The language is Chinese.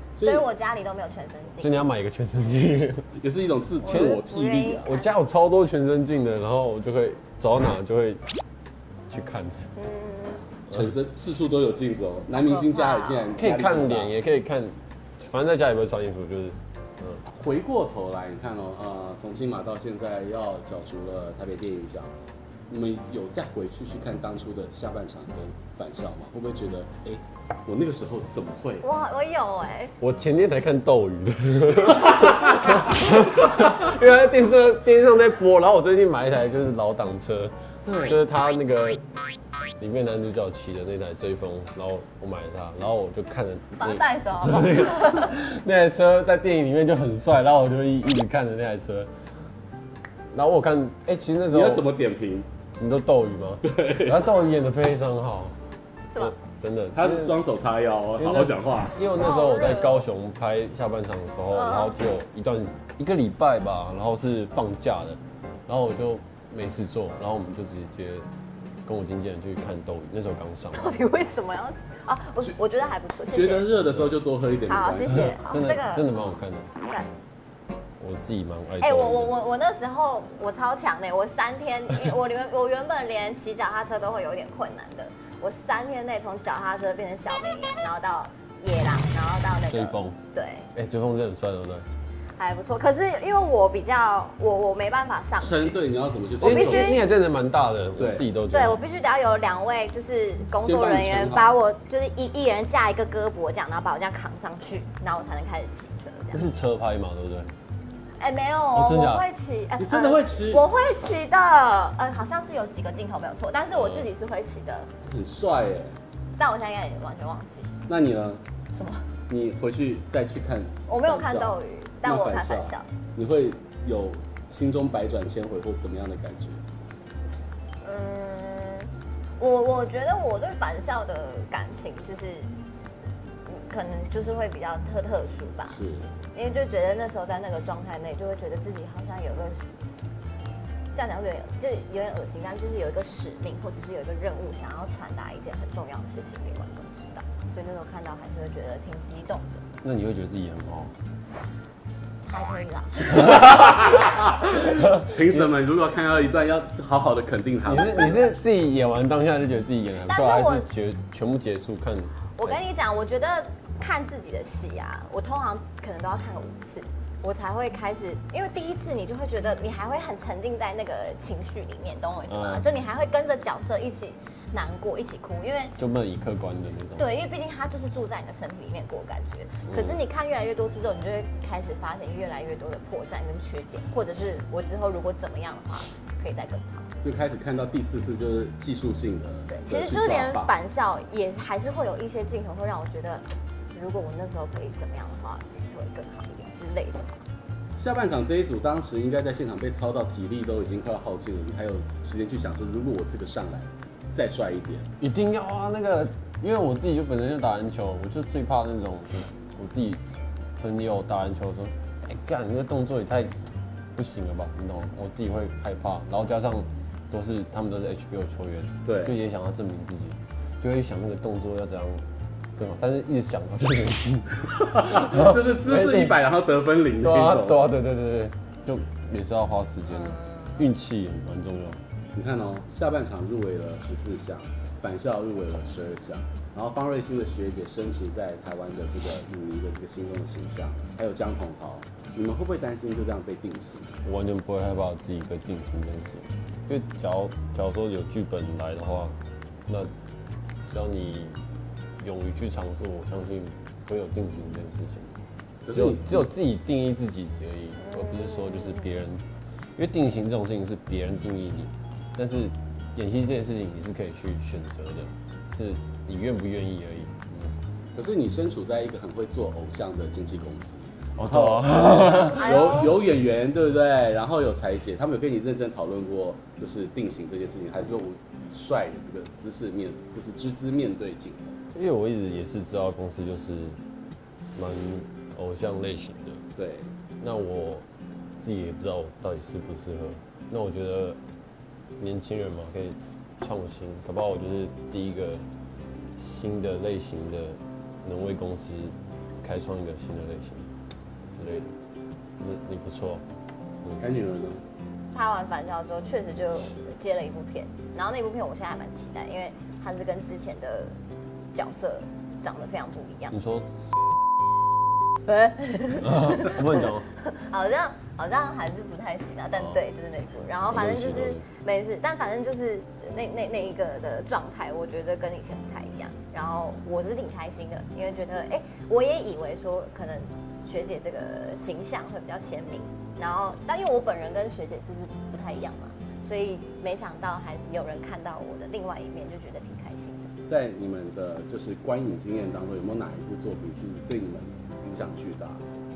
所以我家里都没有全身就镜。你要买一个全身镜。 也是一种自自我不霹愿雳意啊。我家有超多全身镜的，然后我就会走到哪就会去看，全身呃四处都有镜子哦，男明星家里竟然可以压力这么看大脸，也可以看，反正在家也不会穿衣服，就是回过头来，你看哦，呃，从金马到现在要角逐了台北电影奖，你们有再回去去看当初的下半场跟返校吗？会不会觉得，哎、我那个时候怎么会？我我有哎、我前天才看斗鱼的， 因为它电视上电视上在播，然后我最近买一台就是老挡车，就是他那个里面男主角骑的那台追风，然后我买了它，然后我就看了把它那带走好 不好？那台车在电影里面就很帅，然后我就一一直看着那台车，然后我看，哎、其实那时你候要怎么点评？你都斗鱼吗？对，然后斗鱼演的非常好，是吗？我真的，他因为是双手叉腰哦，因为好那好讲话。因为我那时候我在高雄拍下半场的时候，嗯然后就有一段一个礼拜吧，然后是放假的，然后我就没事做，然后我们就直接跟我经纪人去看斗鱼，那时候刚上，到底为什么要？啊，我我觉得还不错，谢觉得谢。热的时候就多喝一点。好，谢。谢。哦真这的真个的蛮好看的，赞。我自己蛮爱。哎、我我我我那时候我超强的、我三天，因 为我原我原本连骑脚踏车都会有点困难的，我三天内从脚踏车变成小绵羊，然后到野狼，然后到那个追风，对，哎、追风真的很帅，对不对？还不错。可是因为我比较，我我没办法上撑去，对，你要怎么去？我必须今天真的蛮大的，我对自己都觉得。对我必须得要有两位就是工作人先帮员你撑好把我就是一一人架一个胳膊这样，然后把我这样扛上去，然后我才能开始骑车这这样。是车拍嘛，对不对？哎、没有哦哦，真假的我会骑，哎你真的会骑呃我会骑的，呃，好像是有几个镜头没有错，但是我自己是会骑的。很帅哎。但我现在应该也完全忘记那你呢？什么。你回去再去看。我没有看斗鱼，但我有看返校。。你会有心中百转千回或怎么样的感觉？嗯，我我觉得我对返校的感情就是，嗯可能就是会比较特特殊吧，是，因为就觉得那时候在那个状态内，就会觉得自己好像有个。这样讲有点就有点恶心，但就是有一个使命，或者是有一个任务，想要传达一件很重要的事情给观众知道，所以那时候看到还是会觉得挺激动的，那你会觉得自己很好？还可以啦。凭什么？如果看到一段，要好好的肯定他你是你是自己演完当下就觉得自己演得还不错，但是我还是结全部结束看？我跟你讲，我觉得看自己的戏啊，我通常可能都要看个五次，我才会开始，因为第一次你就会觉得你还会很沉浸在那个情绪里面，懂我意思吗？嗯就你还会跟着角色一起难过，一起哭，因为。就不能以客观的那种。对，因为毕竟他就是住在你的身体里面给我感觉。可嗯是你看越来越多次之后，你就会开始发现越来越多的破绽跟缺点，或者是我之后如果怎么样的话，可以再更好。就开始看到第四次就是技术性的，对的，其实就是去抓连法返校也还是会有一些镜头会让我觉得，如果我那时候可以怎么样的话，是不是会更好一点之类的吧。下半场这一组，当时应该在现场被操到体力都已经快要耗尽了，你还有时间去想说，如果我这个上来再帅一点，一定要啊！那个，因为我自己就本身就打篮球，我就最怕那种我自己朋友打篮球说，哎、干，你这动作也太不行了吧，你懂吗？我自己会害怕，然后加上都是他们都是 HBO 球员，对就也想要证明自己，就会想那个动作要怎样更好，但是一直想到就没 进，这是姿势一百，然后得分零对啊哦哎那，对种。啊，对对对对，就也是要花时间的，运气也蛮重要。你看哦，下半场入围了十四项，返校入围了十二项，然后方瑞欣的学姐升职在台湾的这个影迷的这个心中的形象，还有江宏豪，你们会不会担心就这样被定型？我完全不会害怕自己被定型这件事，因为假如假如说有剧本来的话，那只要你勇于去尝试，我相信不会有定型这件事可情。是只你有只有自己定义自己而已，而不是说就是别人，因为定型这种事情是别人定义你，但是演戏这件事情你是可以去选择的，是你愿不愿意而已。嗯可是你身处在一个很会做偶像的经纪公司，哦，对啊，哎呦有有演员对不对？然后有裁姐，他们有跟你认真讨论过就是定型这件事情，还是说我以帅的这个姿势面，就是之姿面对镜头？因为我一直也是知道公司就是蛮偶像类型的，对，那我自己也不知道我到底适不适合。那我觉得年轻人嘛，可以创新，搞不好我就是第一个新的类型的，能为公司开创一个新的类型之类的。你你不错，该女人呢？拍完《返校》之后，确实就接了一部片，然后那部片我现在还蛮期待，因为它是跟之前的角色长得非常不一样。嗯你 说哎，我不能讲吗，好像好像还是不太行啊，但哦对，就是那一部。然后反正就我是们喜没事，但反正就是那那那一个的状态，我觉得跟以前不太一样。然后我是挺开心的，因为觉得哎、我也以为说可能学姐这个形象会比较鲜明，然后但因为我本人跟学姐就是不太一样嘛，所以没想到还有人看到我的另外一面，就觉得挺开心的。在你们的就是观影经验当中，有没有哪一部作品是对你们影响巨大？